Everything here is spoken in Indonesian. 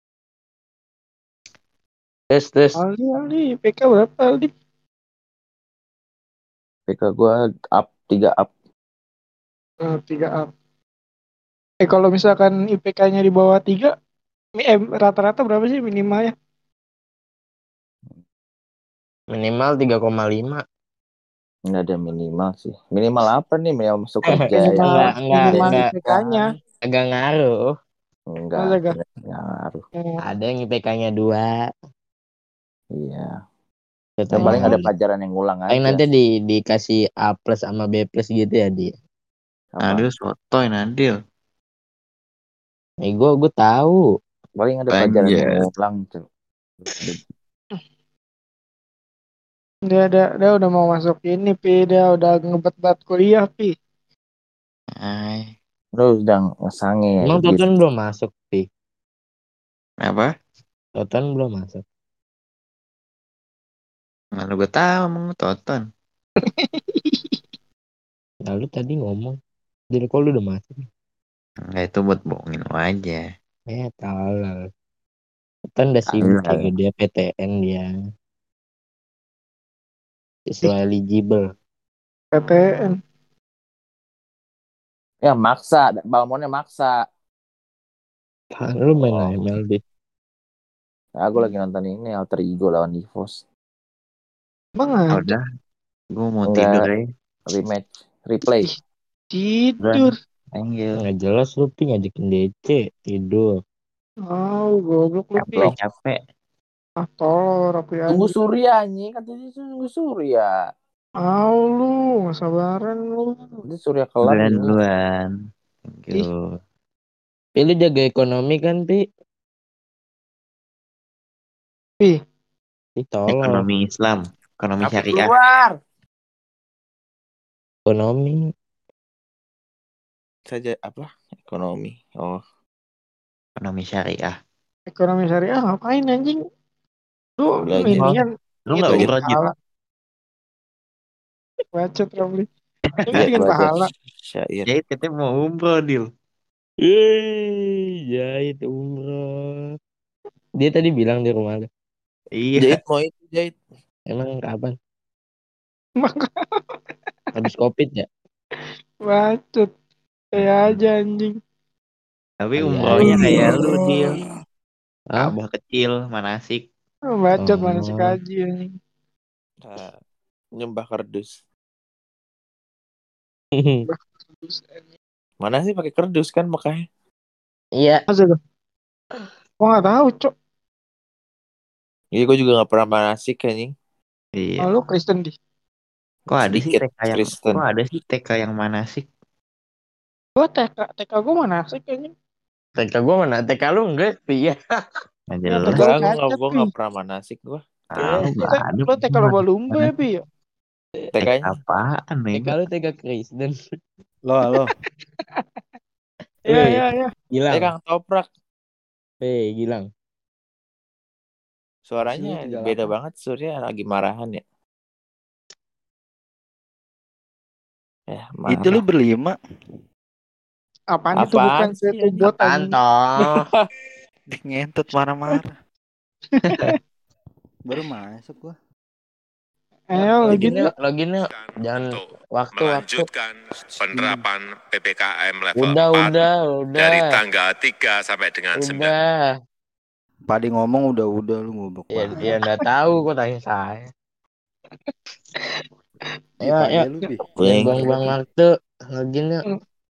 Terus, terus. Aldi, Aldi, PK berapa Aldi? PK gue up 3 up. Ah, 3 up. Eh kalau misalkan IPK-nya di bawah 3, eh, rata-rata berapa sih ya? minimalnya? Minimal 3,5. Nggak ada minimal sih. Minimal apa nih? Minimal masuk kerja ya? Minimal, enggak, enggak, minimal enggak. IPK-nya. Agak ngaruh. Enggak. Masa nggak? Enggak ngaruh. Eh, Ada yang IPK-nya dua. Iya. Tetap Yang paling aja. ada pelajaran yang ngulang aja. Paling nanti di, dikasih A plus sama B plus gitu ya dia. Apa? Nadil sotoy Nadil. Eh, gue gue tahu. Paling ada pelajaran Anjir. yang ngulang. Cuk. dia, dia, dia udah mau masuk ini, Pi. Dia udah ngebet-bet kuliah, Pi. Ay, Lu udah ngesange. Emang gitu. Toton belum masuk, Pi. apa? Toton belum masuk. Mana gue tahu emang lu tonton. Lalu tadi ngomong, jadi kok lu udah masuk? Enggak itu buat bohongin lo aja. Eh, tolol. Kan udah sibuk Tolol. juga dia PTN dia. Siswa eligible. PTN. Ya maksa. Balmonnya maksa. Kan lu main Oh. AML deh. Nah, gue lagi nonton ini Alter Ego lawan Divos. Emang ada Ah, Udah, gue mau Enggak. tidur ya. Rematch. Replay. tidur. Anjir. Nggak jelas lu pi ngajakin DC tidur. Oh, goblok lu, Pi. Goblok. Capek. Ah, tolol, rapi Tunggu anjing. Surya anjing. Katanya dia tunggu Surya. Au lu, nggak sabaran lu. Ini Surya kelar. Duluan, ini. duluan. Thank Ih. you. Pi lu jaga ekonomi kan pi? Pi. Pi tolong Ekonomi Islam, ekonomi Apa syariah. keluar? ekonomi. Saja apa? Ekonomi. Oh. ekonomi syariah. Ekonomi syariah ngapain, anjing? Lu, Belajar. ini kan Lu nggak Bikin urut gitu. pahala. Bacot, Ramli. Lu bikin Iya, gua ada kan pahala. Syair. Jahit katanya mau umroh, Dil. Yeay, jahit umroh. Dia tadi bilang di rumah lu. Iya. Jahit mau itu jahit. Emang kapan? Emang Habis covid ya? Bacot. Kayak aja anjing. Tapi Iya. umrohnya kayak lu, Dil. Hah? Abah kecil, manasik. Oh, Bacot Oh. mana sih kaji anjing. Nah, nyembah kerdus. Mana sih pakai kerdus kan makanya? Iya, Masa lu? Gua nggak tahu, Cok. Iya, gue juga gak pernah manasik kayaknya. Oh, Iya. lu Kristen di. Kok ada sih Sedikit TK yang Kristen. Kok ada sih TK yang manasik? Gua TK, TK gua mana sih anjing. TK gua mana? TK lu enggak? Iya. Nggak Lu Gue jelas. Enggak. gak, cacat, gue Pi. gak pernah manasik gue. Iya, Tahu Lu nggak te- ada. Lu TK lomba lumba ya, Pi? ya? TK TK nya. apaan, TK Nego? lu TK Kristen. Lo, lo. Iya, Wih. iya, iya. Eh, Gilang. Kang Toprak. Hei, Gilang. Suaranya Suruh beda 38. banget. Surya lagi marahan ya. Eh, marah. Itu lu berlima. Apaan itu bukan Apaan sih, itu anjing? bot Apaan anjing. toh? Ngentot marah-marah. Baru masuk gua. Ayo lagi Loginnya, nih. loginnya jangan Jangan waktu waktu. melanjutkan penerapan PPKM level Udah, 4 udah, udah. dari Nah. tanggal 3 sampai dengan 9. udah. Padi ngomong udah-udah lu ngobok. Ya, ya enggak tahu ya, kok tanya saya. Ya, ya. lu, Bi. Bling. Bang Bang Marto login ya. yuk.